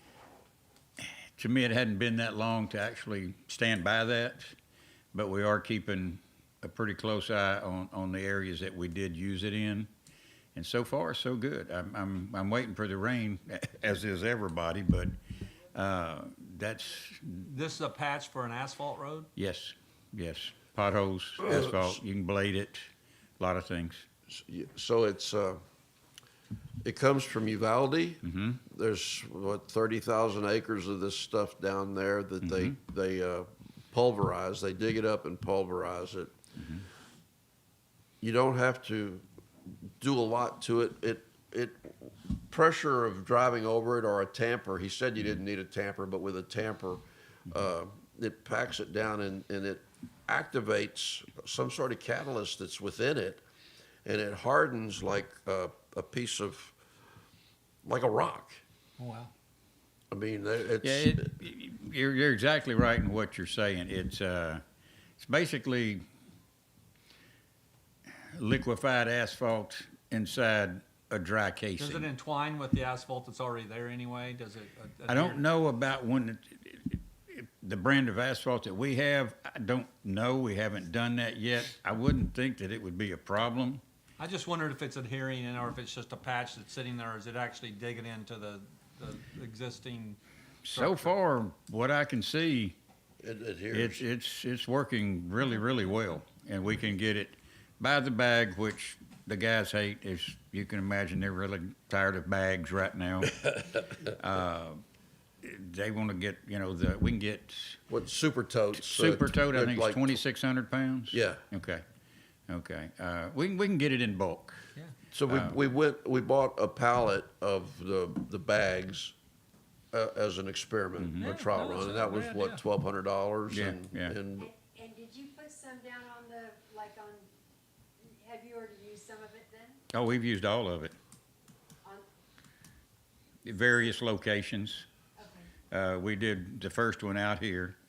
To me, it hadn't been that long to actually stand by that, but we are keeping a pretty close eye on, on the areas that we did use it in. And so far, so good. I'm, I'm, I'm waiting for the rain, as is everybody, but uh, that's, This is a patch for an asphalt road? Yes, yes. Potholes, asphalt, you can blade it, a lot of things. S- y- So it's, uh, it comes from Uvalde. There's, what, 30,000 acres of this stuff down there that they, they uh, pulverize. They dig it up and pulverize it. You don't have to do a lot to it. It, it, pressure of driving over it or a tamper, he said you didn't need a tamper, but with a tamper, uh, it packs it down and, and it activates some sort of catalyst that's within it and it hardens like a, a piece of like a rock. Oh, Wow. I mean, it's Yeah, it, you're, you're exactly right in what you're saying. It's uh, it's basically liquefied asphalt inside a dry Does it casing. entwine with the asphalt that's already there anyway? Does it? uh, I adhere- don't know about when it- the brand of asphalt that we have. I don't know. We haven't done that yet. I wouldn't think that it would be a problem. I just wondered if it's adhering and or if it's just a patch that's sitting there, or is it actually digging into the, the existing? So far, what I can see, it adheres. It's, it's, it's working really, really well, and we can get it by the bag, which the guys hate, as you can imagine, they're really tired of bags right now. Uh, They want to get, you know, the, we can get what super totes? so super it's- tote, I they're think it's like- twenty-six hundred pounds? Yeah. Okay, okay, uh, we can, we can get it in bulk. Yeah. So we, uh, we went we bought a pallet of the the bags uh, as an experiment, Yeah, a trial that was run, and a that was great idea. what twelve hundred dollars. Mm-hmm. Yeah, and, yeah. and And, and did you put some down on the, like on, have you already used some of it then? Oh, we've used all of it, On, various locations. okay. Uh, we did the first one out here.